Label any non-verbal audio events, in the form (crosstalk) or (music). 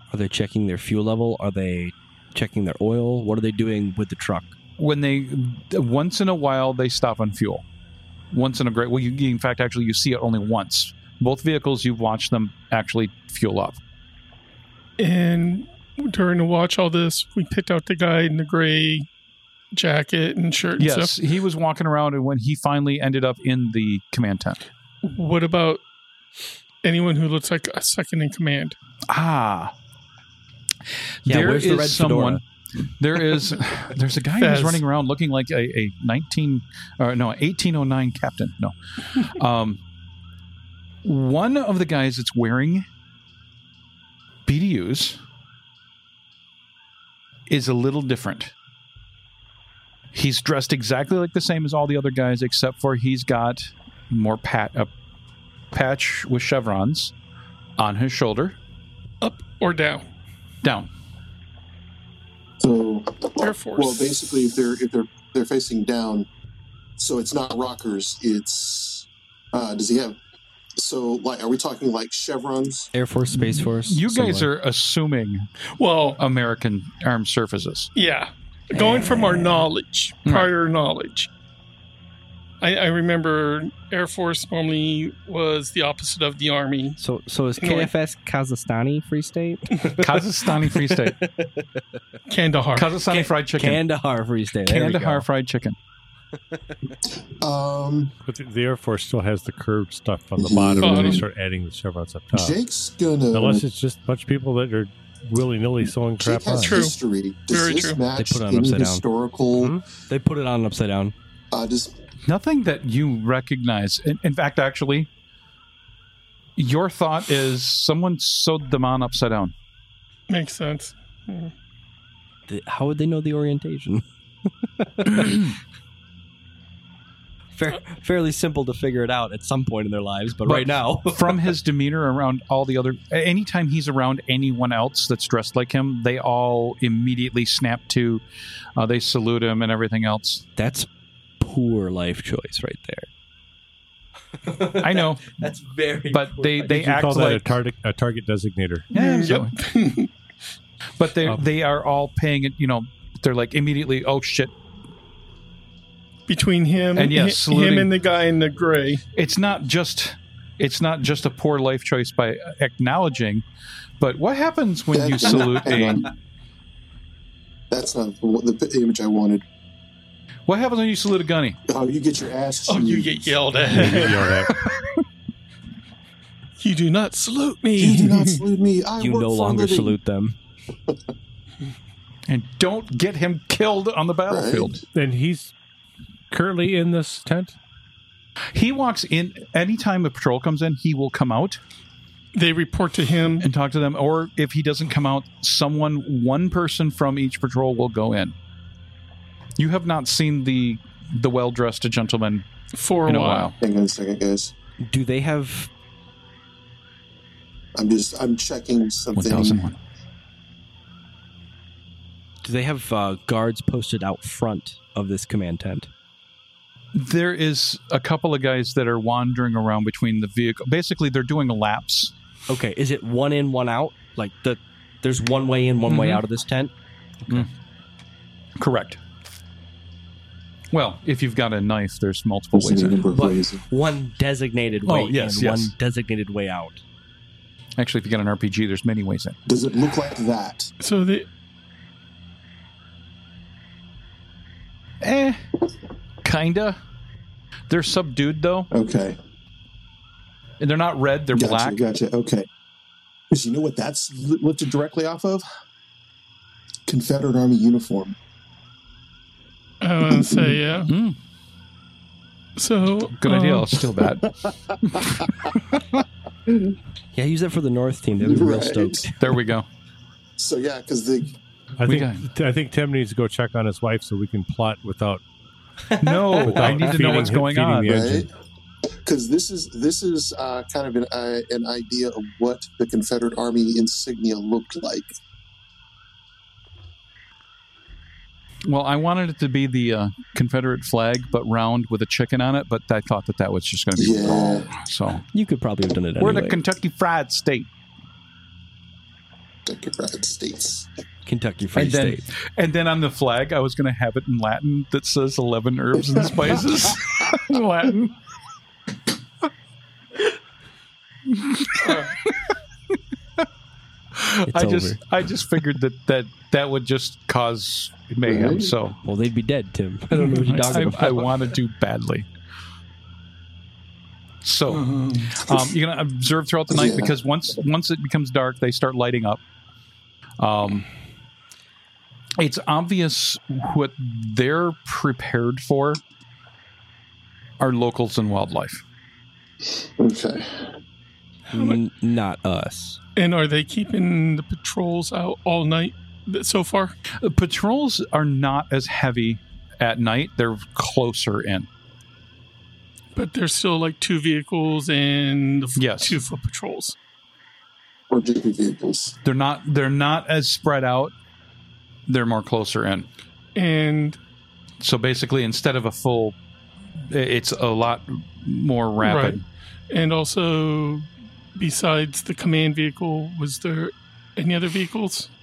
Are they checking their fuel level? Are they checking their oil? What are they doing with the truck? when they once in a while they stop on fuel once in a great well you in fact actually you see it only once both vehicles you've watched them actually fuel up and during the watch all this, we picked out the guy in the gray jacket and shirt. And yes Stuff. he was walking around and when he finally ended up in the command tent What about anyone who looks like a second in command? Ah. Yeah, there where's is the red someone. There (laughs) is there's a guy Fez. who's running around looking like a, a 19 or no, 1809 captain. No. um one of the guys that's wearing BDUs is a little different. He's dressed exactly like the same as all the other guys except for he's got more pat a patch with chevrons on his shoulder Up or down? down. So, Air Force. well, basically, if they're if they're they're facing down, so it's not rockers. It's uh, does he have? So, like, are we talking like chevrons? Air Force, Space Force. You guys are assuming well, American armed surfaces. Yeah. Going from our knowledge, prior knowledge. I, I remember Air Force normally was the opposite of the Army. So, so is Anyway. KFS Kazakhstani Free (laughs) State? Kazakhstani Free State. Kandahar. (laughs) Kazakhstani Can- fried chicken. Kandahar Free State. There we Kandahar go. fried chicken. Um, But the, the Air Force still has the curved stuff on the bottom, and Bottom. they start adding the chevrons up top. Jake's gonna. Uh, Unless it's just a bunch of people that are willy nilly sewing Jake crap on. has True. history. Does Very this true. They match put it on any upside down. historical? Mhm. They put it on upside down. Uh, does Nothing that you recognize. In, in fact, actually, your thought is someone sewed them on upside down. Makes sense. (clears throat) Th- How would they know the orientation? (laughs) fair, fairly simple to figure it out at some point in their lives, but right now, (laughs) from his demeanor around all the other anytime he's around anyone else that's dressed like him they all immediately snap to uh, they salute him and everything else that's poor life choice right there. i (laughs) know That's very. but they they you act call that like a target a target designator. Yeah, so- (laughs) but they they are all paying it you know they're like immediately oh shit between him And yes, hi- saluting. him and the guy in the gray. it's not just it's not just a poor life choice by acknowledging but what happens when you That's- salute hang a on. That's not the, the image I wanted. what happens when you salute a gunny Oh, you get your ass. Oh, you chewed. get (laughs) yelled at. (laughs) You know that. you do not salute You do me. not salute me. I you work no for a longer living. salute them. and don't get him killed on the battlefield Right. Then he's currently in this tent. He walks in anytime a patrol comes in, he will come out they report to him. and talk to them. Or if he doesn't come out, someone, one person from each patrol will go in. You have not seen the the well dressed gentleman for a, in a while. while. Hang on a second, guys. Do they have? I'm just I'm checking something. 1001. Do they have uh, guards posted out front of this command tent? There is a couple of guys that are wandering around between the vehicle. Basically, they're doing laps. Okay, is it one in, one out? Like the there's one way in, one way Mhm. out of this tent. Correct. Well, if you've got a knife, there's multiple There's ways. a in. number of But- ways. One designated way Oh, yes, in, yes. one designated way out. Actually, if you got an RPG, there's many ways in. Does it look like that? So they Eh, kinda. They're subdued though. Okay. And they're not red, they're gotcha, black. Gotcha. Okay. Because you know what that's li- lifted directly off of? Confederate Army uniform. I want (laughs) to say yeah. Hmm. So Good um, idea. I'll steal that. Yeah, use that for the North team. They'd be real Right. stoked. There we go. So yeah, because the I We think I think Tim needs to go check on his wife so we can plot without. (laughs) No, without I need to know feeding- what's going feeding on. the engine. right. Because this is this is uh, kind of an uh, an idea of what the Confederate Army insignia looked like. Well, I wanted it to be the uh, Confederate flag, but round with a chicken on it. But I thought that that was just going to be Yeah. so. You could probably have done it We're anyway. the Kentucky Fried State, Confederate States. Kentucky Free and then State. and then on the flag, I was going to have it in Latin that says eleven herbs and spices in Latin. It's I over. just I just figured that that that would just cause mayhem. Right. So Well, they'd be dead, Tim. I don't know (laughs) what you're talking I, about. I want to do badly. So um, you're gonna observe throughout the night Yeah. because once once it becomes dark, they start lighting up. Um, it's obvious what they're prepared for are locals and wildlife. Okay. N- not us. (laughs) and are they keeping the patrols out all night th- so far? Uh, Patrols are not as heavy at night; they're closer in. But there's still like two vehicles and the f- Yes. two foot patrols. Or jiffy vehicles. They're not they're not as spread out. They're more closer in. And So basically, instead of a full, it's a lot more rapid. and also besides the command vehicle, was there any other vehicles?